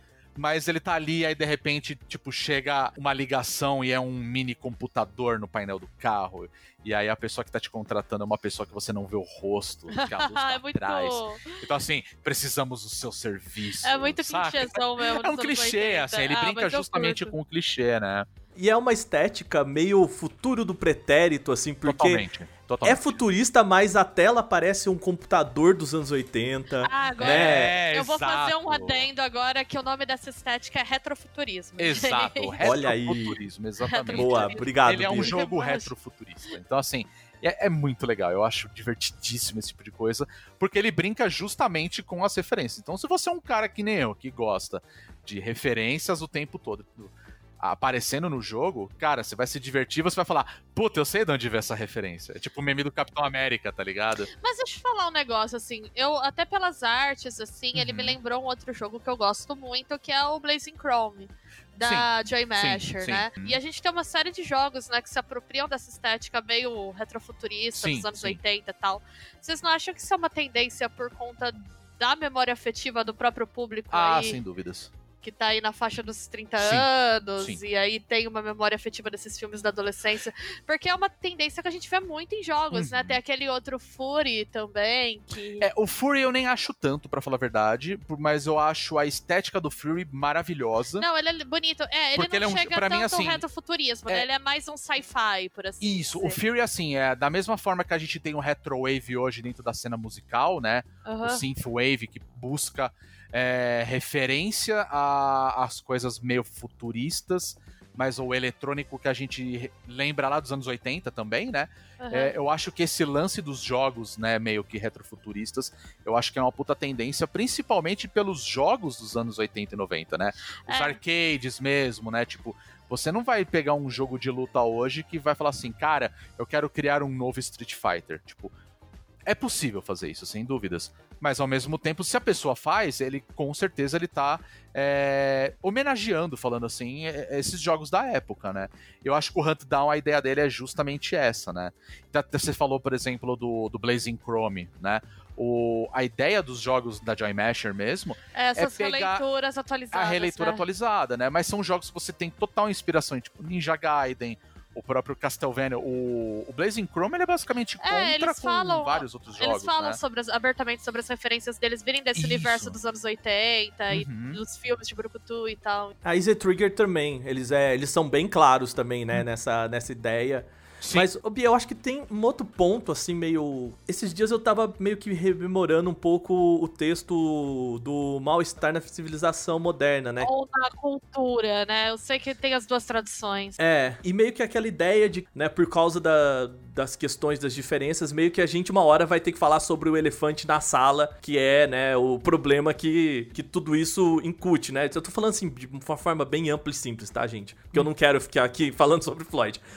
Mas ele tá ali, aí de repente, tipo, chega uma ligação e é um mini computador no painel do carro. E aí a pessoa que tá te contratando é uma pessoa que você não vê o rosto, que a luz tá é muito. atrás. Então, assim, precisamos do seu serviço. É muito saca? clichêzão mesmo. É um clichê, 80. assim, ele Ah, brinca justamente com o clichê, né? E é uma estética meio futuro do pretérito, assim, porque Totalmente. é totalmente. futurista, mas a tela parece um computador dos anos 80. Ah, agora né? É, eu vou fazer um exato. adendo agora que o nome dessa estética é retrofuturismo. Exato, Olha aí. retrofuturismo, exatamente. Boa, obrigado. Ele é um Bia. jogo retrofuturista. Então, assim, é, é muito legal. Eu acho divertidíssimo esse tipo de coisa, porque ele brinca justamente com as referências. Então, se você é um cara que nem eu, que gosta de referências o tempo todo, aparecendo no jogo, cara, você vai se divertir, você vai falar, puta, eu sei de onde veio essa referência. É tipo o meme do Capitão América, tá ligado? Mas deixa eu falar um negócio, assim, eu, até pelas artes, assim, ele Uhum. me lembrou um outro jogo que eu gosto muito, que é o Blazing Chrome. Da Joy Masher, sim. né? Uhum. E a gente tem uma série de jogos, né, que se apropriam dessa estética meio retrofuturista Sim, dos anos sim. 80 e tal. Vocês não acham que isso é uma tendência por conta da memória afetiva do próprio público Ah, aí, sem dúvidas. Que tá aí na faixa dos 30 Sim, anos, sim. e aí tem uma memória afetiva desses filmes da adolescência. Porque é uma tendência que a gente vê muito em jogos, né? Uhum. Tem aquele outro Fury também, que. É, o Fury eu nem acho tanto, pra falar a verdade, mas eu acho a estética do Fury maravilhosa. Não, ele é bonito. É, ele Porque não ele é um- chega pra tanto mim, assim, retrofuturismo, é- né? Ele é mais um sci-fi, por assim Isso, o. Fury, assim, é da mesma forma que a gente tem o Retrowave hoje dentro da cena musical, né? Aham. o synthwave que busca é, referência às coisas meio futuristas, mas o eletrônico que a gente lembra lá dos anos 80 também, né? aham. É, eu acho que esse lance dos jogos, né, meio que retrofuturistas, eu acho que é uma puta tendência, principalmente pelos jogos dos anos 80 e 90, né? Os É. arcades mesmo, né? Tipo, você não vai pegar um jogo de luta hoje que vai falar assim, cara, eu quero criar um novo Street Fighter. Tipo, é possível fazer isso, sem dúvidas. Mas ao mesmo tempo, se a pessoa faz, ele com certeza ele tá é, homenageando, falando assim, é- esses jogos da época, né? Eu acho que o Hunt Down, a ideia dele é justamente essa, né? Então, Você falou, por exemplo, do, do Blazing Chrome, né? O, a ideia dos jogos da Joy Masher mesmo Essas é pegar releituras atualizadas. a releitura né? atualizada, né? Mas são jogos que você tem total inspiração, tipo Ninja Gaiden, o próprio Castlevania, o, o Blazing Chrome ele é basicamente contra É, eles com falam- vários outros jogos, Eles falam né? sobre as- abertamente sobre as referências deles virem desse Isso. universo dos anos 80 Uhum. e dos filmes de Brucutu e tal. A Easy Trigger também, eles, é, eles são bem claros também, né, nessa, nessa ideia. Sim. Mas, Bia, eu acho que tem um outro ponto, assim, meio. Esses dias eu tava meio que rememorando um pouco o texto do Mal-Estar na Civilização Moderna, né? Ou na cultura, né? Eu sei que tem as duas traduções. É, e meio que aquela ideia de, né, por causa da- das questões das diferenças, meio que a gente uma hora vai ter que falar sobre o elefante na sala, que é, né, o problema que, que tudo isso incute, né? Eu tô falando assim de uma forma bem ampla e simples, tá, gente? Porque eu não quero ficar aqui falando sobre Floyd.